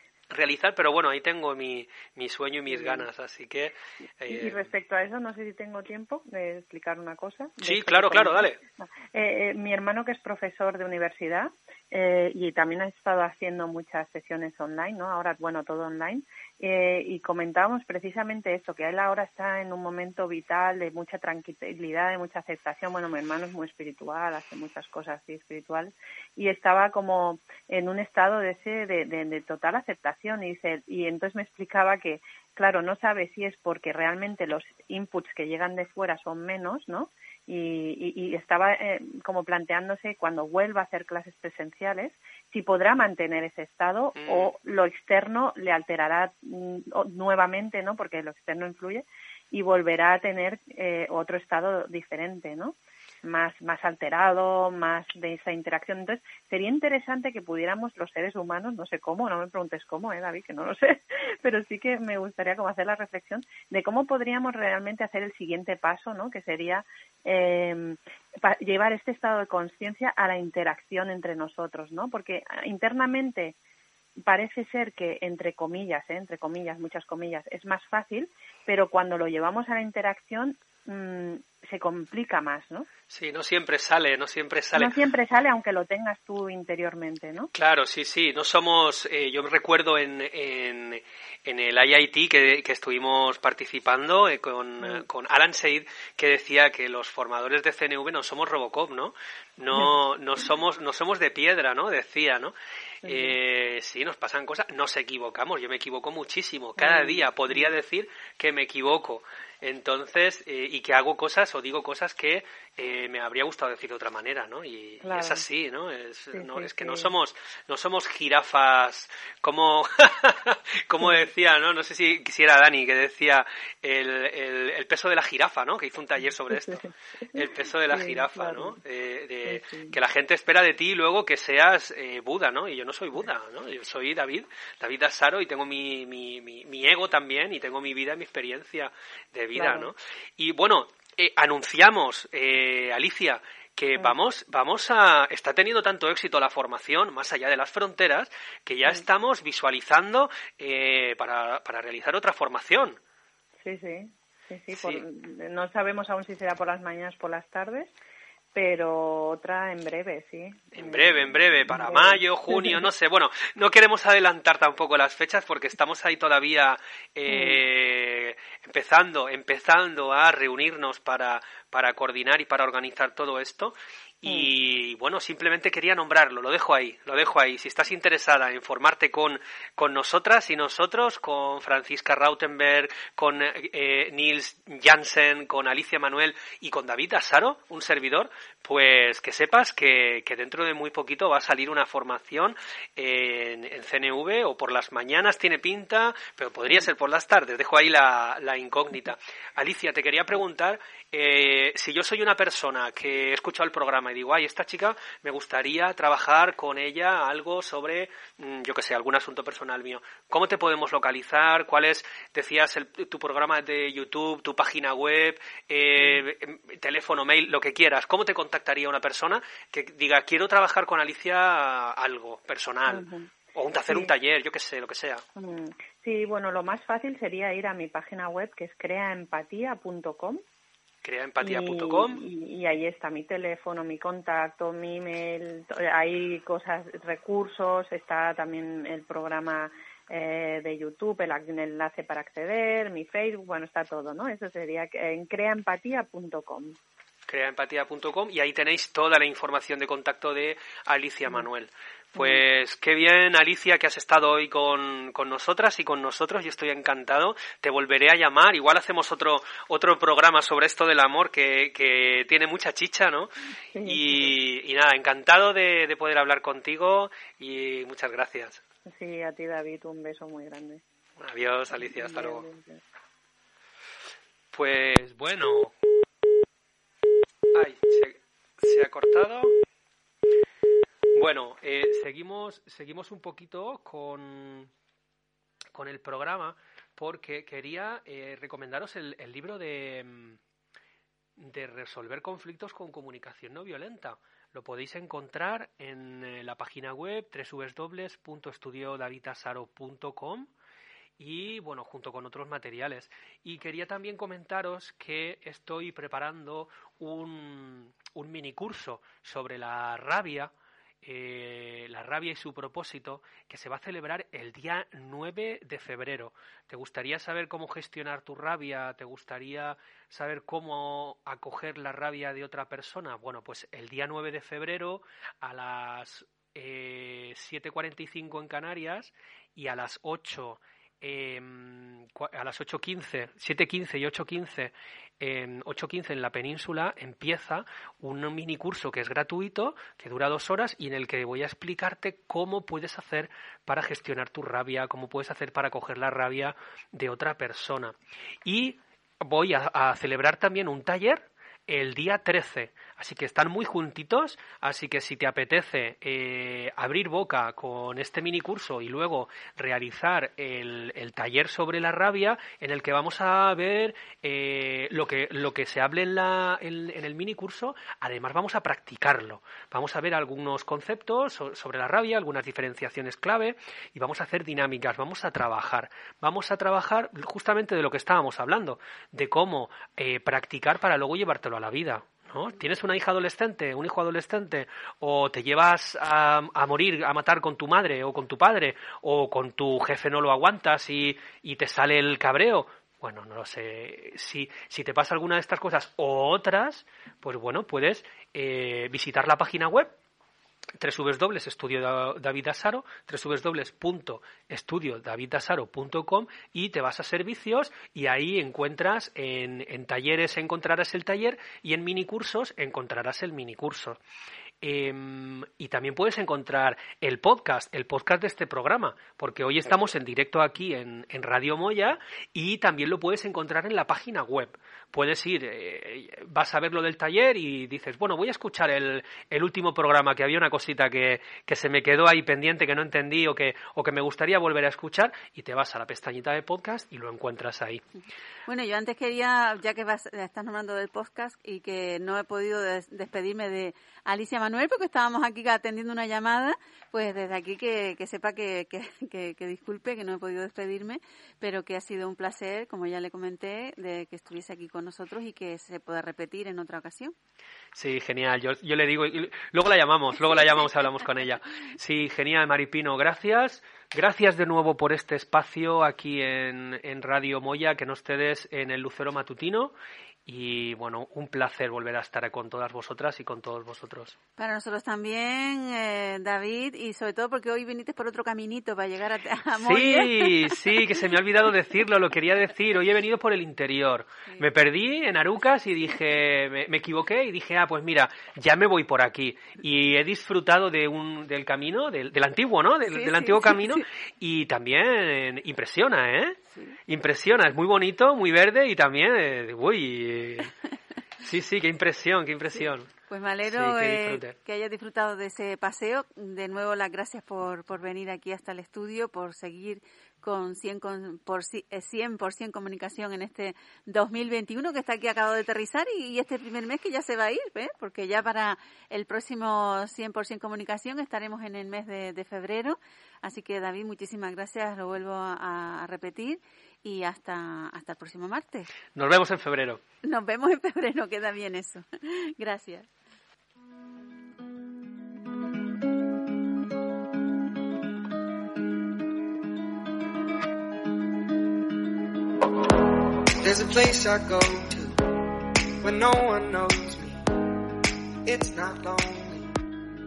realizar, pero bueno, ahí tengo mi, mi sueño y mis ganas, así que... Y eh, respecto a eso, no sé si tengo tiempo de explicar una cosa. Sí, claro, claro, dale. Eh, eh, mi hermano que es profesor de universidad y también ha estado haciendo muchas sesiones online, ¿no? Ahora, bueno, todo online, eh, y comentábamos precisamente esto, que él ahora está en un momento vital de mucha tranquilidad, de mucha aceptación. Bueno, mi hermano es muy espiritual, hace muchas cosas así espirituales, y estaba como en un estado de ese de, de, total aceptación. Y, y entonces me explicaba que, claro, no sabe si es porque realmente los inputs que llegan de fuera son menos, ¿no? Y, y, estaba eh, como planteándose cuando vuelva a hacer clases presenciales si podrá mantener ese estado mm. o lo externo le alterará mm, nuevamente, ¿no? Porque lo externo influye y volverá a tener eh, otro estado diferente, ¿no? Más, más alterado, más de esa interacción. Entonces, sería interesante que pudiéramos los seres humanos, no sé cómo, no me preguntes cómo, ¿eh, David, que no lo sé, pero sí que me gustaría como hacer la reflexión de cómo podríamos realmente hacer el siguiente paso, ¿no? Que sería eh, llevar este estado de conciencia a la interacción entre nosotros, ¿no? Porque internamente parece ser que entre comillas, ¿eh? entre comillas, muchas comillas, es más fácil, pero cuando lo llevamos a la interacción mm, se complica más, ¿no? Sí, no siempre sale, no siempre sale. No siempre sale, aunque lo tengas tú interiormente, ¿no? Claro, sí, sí. No somos. Eh, yo recuerdo en, en, en, el IIT que, que estuvimos participando eh, con, mm. eh, con, Alan Seid, que decía que los formadores de CNV no somos Robocop, ¿no? No, no somos, no somos de piedra, ¿no? Decía, ¿no? Eh, sí, nos pasan cosas, nos equivocamos, yo me equivoco muchísimo, cada mm. día podría decir que me equivoco, entonces, eh, y que hago cosas o digo cosas que eh, me habría gustado decir de otra manera, ¿no? Y, es así, ¿no? Es, no, es que no somos, no somos jirafas como, como decía, ¿no? No sé si quisiera Dani, que decía el, el, peso de la jirafa, ¿no? Que hizo un taller sobre esto. El peso de la jirafa, ¿no? de, que la gente espera de ti luego que seas eh, Buda, ¿no? Y yo no soy Buda, ¿no? Yo soy David, David Asaro y tengo mi, mi, mi, mi ego también y tengo mi vida, mi experiencia de vida, ¿no? Y bueno, eh, anunciamos, eh, Alicia, que vamos, vamos a, está teniendo tanto éxito la formación más allá de las fronteras que ya estamos visualizando eh, para, para realizar otra formación. Sí, sí, sí, sí. no sabemos aún si será por las mañanas, por las tardes, pero otra en breve, sí. En breve, en breve, para mayo, junio, no sé. Bueno, no queremos adelantar tampoco las fechas porque estamos ahí todavía eh, empezando, empezando a reunirnos para, para coordinar y para organizar todo esto. Y bueno, simplemente quería nombrarlo, lo dejo ahí, lo dejo ahí. Si estás interesada en formarte con, con nosotras y nosotros, con Francisca Rautenberg, con eh, Nils Jansen, con Alicia Manuel y con David Asaro, un servidor, pues que sepas que, que dentro de muy poquito va a salir una formación en, en, CNV o por las mañanas tiene pinta, pero podría ser por las tardes. Dejo ahí la, la incógnita. Alicia, te quería preguntar eh, si yo soy una persona que he escuchado el programa digo, ay, esta chica me gustaría trabajar con ella algo sobre, mm, yo que sé, algún asunto personal mío, ¿cómo te podemos localizar? ¿Cuál es, decías, tu programa de YouTube, tu página web, eh, em, teléfono, mail, lo que quieras? ¿Cómo te contactaría una persona que diga, quiero trabajar con Alicia algo personal? O un, hacer un taller, yo que sé, lo que sea. Sí, bueno, lo más fácil sería ir a mi página web que es creaempatía.com creaempatía.com. Y, ahí está mi teléfono, mi contacto, mi email, hay cosas, recursos, está también el programa eh, de YouTube, el, enlace para acceder, mi Facebook, bueno, está todo, ¿no? Eso sería en creaempatía.com creaempatía.com y ahí tenéis toda la información de contacto de Alicia Manuel. Pues qué bien, Alicia, que has estado hoy con, con, nosotras y con nosotros. Yo estoy encantado. Te volveré a llamar. Igual hacemos otro, otro programa sobre esto del amor que, que tiene mucha chicha, ¿no? Y, y nada, encantado de, de, poder hablar contigo y muchas gracias. Sí, a ti, David, un beso muy grande. Adiós, Alicia, hasta luego. Pues bueno. Ay, se, ha cortado. Bueno, eh, seguimos, seguimos un poquito con, con el programa porque quería eh, recomendaros el, el libro de, mm, de resolver conflictos con comunicación no violenta. Lo podéis encontrar en eh, la página web www.estudiodavitasaro.com y bueno, junto con otros materiales. Y quería también comentaros que estoy preparando un, un mini curso sobre la rabia eh, la rabia y su propósito, que se va a celebrar el día 9 de febrero. ¿Te gustaría saber cómo gestionar tu rabia? ¿Te gustaría saber cómo acoger la rabia de otra persona? Bueno, pues el día 9 de febrero a las eh, 7.45 en Canarias y a las 8 eh, a las 8.15, 7.15 y 8.15 en 8.15 en la península empieza un mini curso que es gratuito, que dura dos horas y en el que voy a explicarte cómo puedes hacer para gestionar tu rabia, cómo puedes hacer para coger la rabia de otra persona. Y voy a celebrar también un taller el día 13. Así que están muy juntitos, así que si te apetece eh, abrir boca con este mini curso y luego realizar el, taller sobre la rabia, en el que vamos a ver eh, lo, que, lo que se hable en, la, en, el mini curso, además vamos a practicarlo. Vamos a ver algunos conceptos sobre la rabia, algunas diferenciaciones clave y vamos a hacer dinámicas, vamos a trabajar. Vamos a trabajar justamente de lo que estábamos hablando, de cómo eh, practicar para luego llevártelo a la vida. ¿Tienes una hija adolescente, un hijo adolescente, o te llevas a, morir, a matar con tu madre o con tu padre, o con tu jefe no lo aguantas y, te sale el cabreo? Bueno, no lo sé. Si, si te pasa alguna de estas cosas o otras, pues bueno, puedes eh, visitar la página web www.estudiodavidasaro, www.estudiodavidasaro.com y te vas a servicios y ahí encuentras en, en talleres encontrarás el taller y en minicursos encontrarás el minicurso. Em, y también puedes encontrar el podcast, el podcast de este programa, porque hoy estamos en directo aquí en, en Radio Moya y también lo puedes encontrar en la página web. Puedes ir, eh, vas a ver lo del taller y dices, bueno, voy a escuchar el, el último programa, que había una cosita que, que, se me quedó ahí pendiente, que no entendí o que, o que me gustaría volver a escuchar, y te vas a la pestañita de podcast y lo encuentras ahí. Bueno, yo antes quería, ya que vas, estás nombrando del podcast y que no he podido despedirme de Alicia Manuel porque estábamos aquí atendiendo una llamada, pues desde aquí que, que sepa que, que, disculpe que no he podido despedirme, pero que ha sido un placer, como ya le comenté, de que estuviese aquí con nosotros y que se pueda repetir en otra ocasión. Sí, genial. Yo, yo le digo, luego la llamamos, luego la llamamos y hablamos con ella. Sí, genial, Maripino, gracias. Gracias de nuevo por este espacio aquí en, en Radio Moya, que nos ustedes en el Lucero Matutino y bueno, un placer volver a estar con todas vosotras y con todos vosotros. Para nosotros también, eh, David, y sobre todo porque hoy viniste por otro caminito para llegar a, a Sí, sí, que se me ha olvidado decirlo, lo quería decir. Hoy he venido por el interior. Me perdí en Arucas y dije, me, equivoqué y dije, ah, pues mira, ya me voy por aquí. Y he disfrutado de un, del camino, del, del antiguo, ¿no? Del, del antiguo camino y también impresiona, ¿eh? Impresiona, es muy bonito, muy verde y también, eh, uy, sí, sí, qué impresión, qué impresión. Pues me alegro eh, que hayas disfrutado de ese paseo. De nuevo, las gracias por, por venir aquí hasta el estudio, por seguir con 100%, con, por, 100 eh, comunicación en este 2021 que está aquí acabado de aterrizar y, este primer mes que ya se va a ir, ¿ves? porque ya para el próximo 100% comunicación estaremos en el mes de, febrero. Así que David, muchísimas gracias, lo vuelvo a, a repetir y hasta, hasta el próximo martes. Nos vemos en febrero. Nos vemos en febrero, queda bien eso. Gracias. There's a place I go to when no one knows me. It's not lonely.